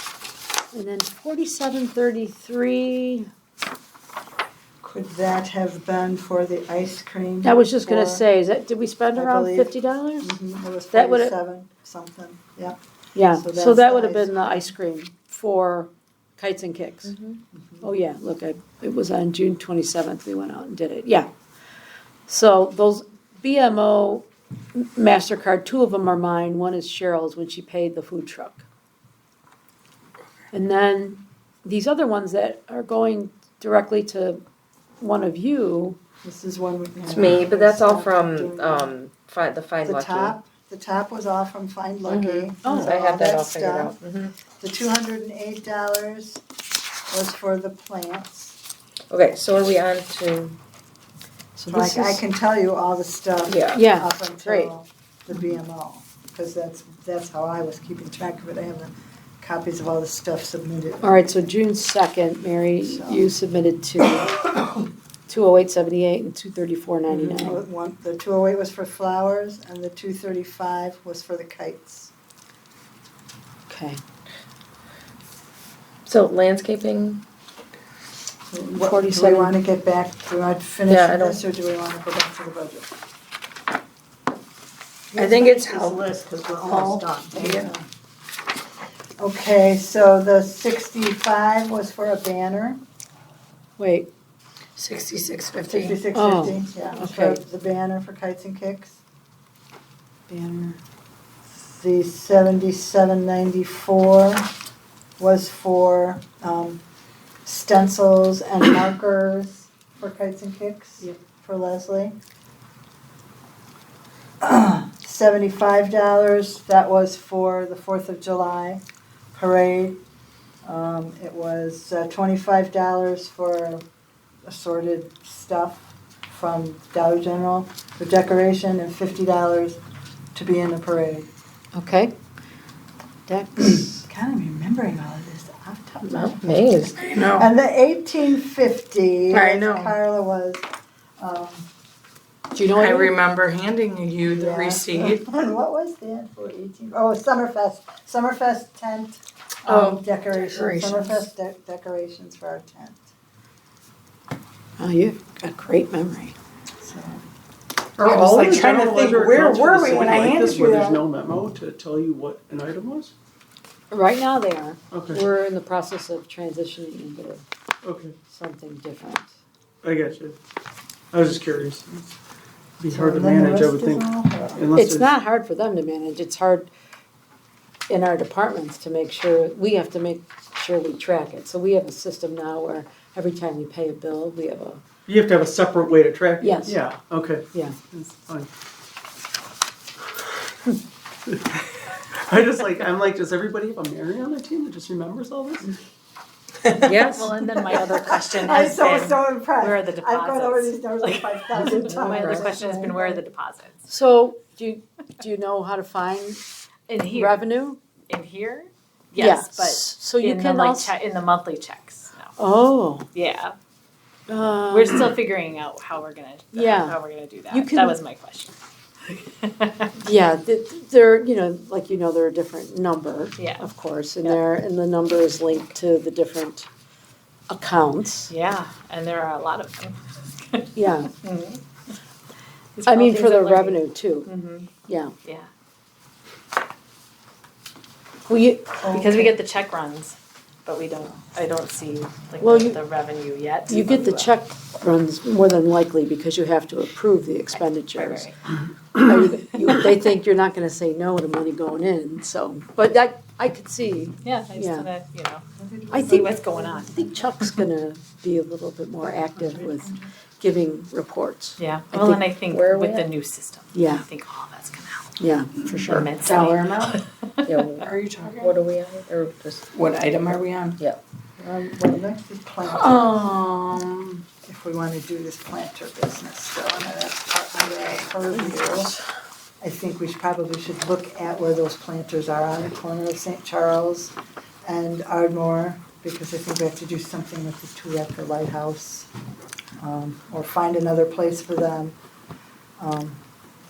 And then forty-seven thirty-three, Could that have been for the ice cream? I was just gonna Or- say, is that, did we spend I around believe- fifty dollars? Mhm, It was That would've- forty-seven, something, yeah. Yeah, So so that's that the would have ice been the ice cream for kites and kicks. Mm-hmm. Oh, yeah, look, I, it was on June twenty-seventh, we went out and did it, yeah. So those BMO MasterCard, two of them are mine, one is Cheryl's when she paid the food truck. And then these other ones that are going directly to one of you, This is one we. It's me, but that's all from um, find, the Find The Lucky. top, the top was all from Find Lucky. Oh. so I have that all figured stuff. out. Mhm. The two hundred and eight dollars was for the plants. Okay, so are we on to, So this I, I is- can tell you all the stuff. yeah. yeah, Up great. until the BMO, because that's, that's how I was keeping track of it. I have the copies of all the stuff submitted. All right, so June second, Mary, you submitted to two oh eight seventy-eight and two thirty-four ninety-nine. One, the two oh eight was for flowers and the two thirty-five was for the kites. Okay, So landscaping, What- Do 47. we wanna get back, do we want to uh, finish Mm, Yeah, I with this or do we wanna go back to the budget? I think it's This help- list, because we're almost done. Yeah. Okay, so the sixty-five was for a banner, wait, Sixty-six fifty. sixty-six Oh, fifty, yeah, it was for okay. the banner for kites and kicks. banner. The seventy-seven ninety-four was for, um, stencils and markers for kites and kicks. Yep. For Leslie. Seventy-five dollars, that was for the Fourth of July parade. Um, it was uh, twenty-five dollars for assorted stuff from Dollar General for decoration and fifty dollars to be in the parade. Okay. Dex, Kind of remembering all of this off the top of my I'm amazed. No. And the eighteen fifty, I know. Carla was, um. do you know? I anyone? remember handing you the yeah. receipt. And what was that for eighteen? Oh, Summerfest, Summerfest tent, Oh, um, decorations, decorations. Summerfest de- decorations for our tent, Oh, you've got great memory. so. I was like I trying don't to think, know whether it where counts for were the we same when I like handed this, where you There's that? no memo to tell you what an item was? Right now they are. Okay, We're in the process of transitioning into okay, something different. I got you. I was just curious. Be so hard to then the manage, I rest would is think, all her. unless It's there's. not hard for them to manage, it's hard in our departments to make sure, we have to make sure we track it. So we have a system now where every time we pay a bill, we have a, You have to have a separate way to track it. Yes. Yeah, okay, yeah. that's fine. I just like, I'm like, does everybody have a Mary on their team that just remembers all this? Yes. Well, and then my other question I'm has so, been, so impressed. where are the I've gone over deposits? these numbers like five thousand times. my other question has been, where are the deposits? So do you, do you know how to find In here, revenue? in here? Yes. Yes, but So you in the can like, also, che- in the monthly checks, no. oh, Yeah, uh. we're still figuring out how we're gonna, Yeah. how we're gonna do You that. can- That was my question. Yeah, th- they're, you know, like you know, they're a different number, Yeah, of course, and Yeah. they're, and the number is linked to the different accounts, yeah, and there are a lot of them. yeah. These are I all mean, things for the I'm learning. revenue too, Mhm, yeah. yeah, Well, you, because we get the check runs, but we don't, I don't see like Well, the you- the revenue yet. you get the but we will. check runs more than likely because you have to approve the Right, expenditures. right, Or you- you- They think you're not gonna say no to money going in, so, but that, I could see, right. Yeah, I just Yeah. wanna, you know, I see think, I what's going on. think Chuck's gonna be a little bit more active with giving reports, Yeah, I well, think- and I think Where are we with the at? new system, I yeah, think all that's gonna help yeah, for sure. immensely. Dollar amount? Yeah, Are you talking? what are we on, or just, What item are we on? Um, well, next is planter, Um, if we wanna do this planter business, so I know that's part under our purview. I think we should, probably should look at where those planters are on the corner of St. Charles and Ardmore, because I think we have to do something with the Tureca Lighthouse, um, or find another place for them. Um,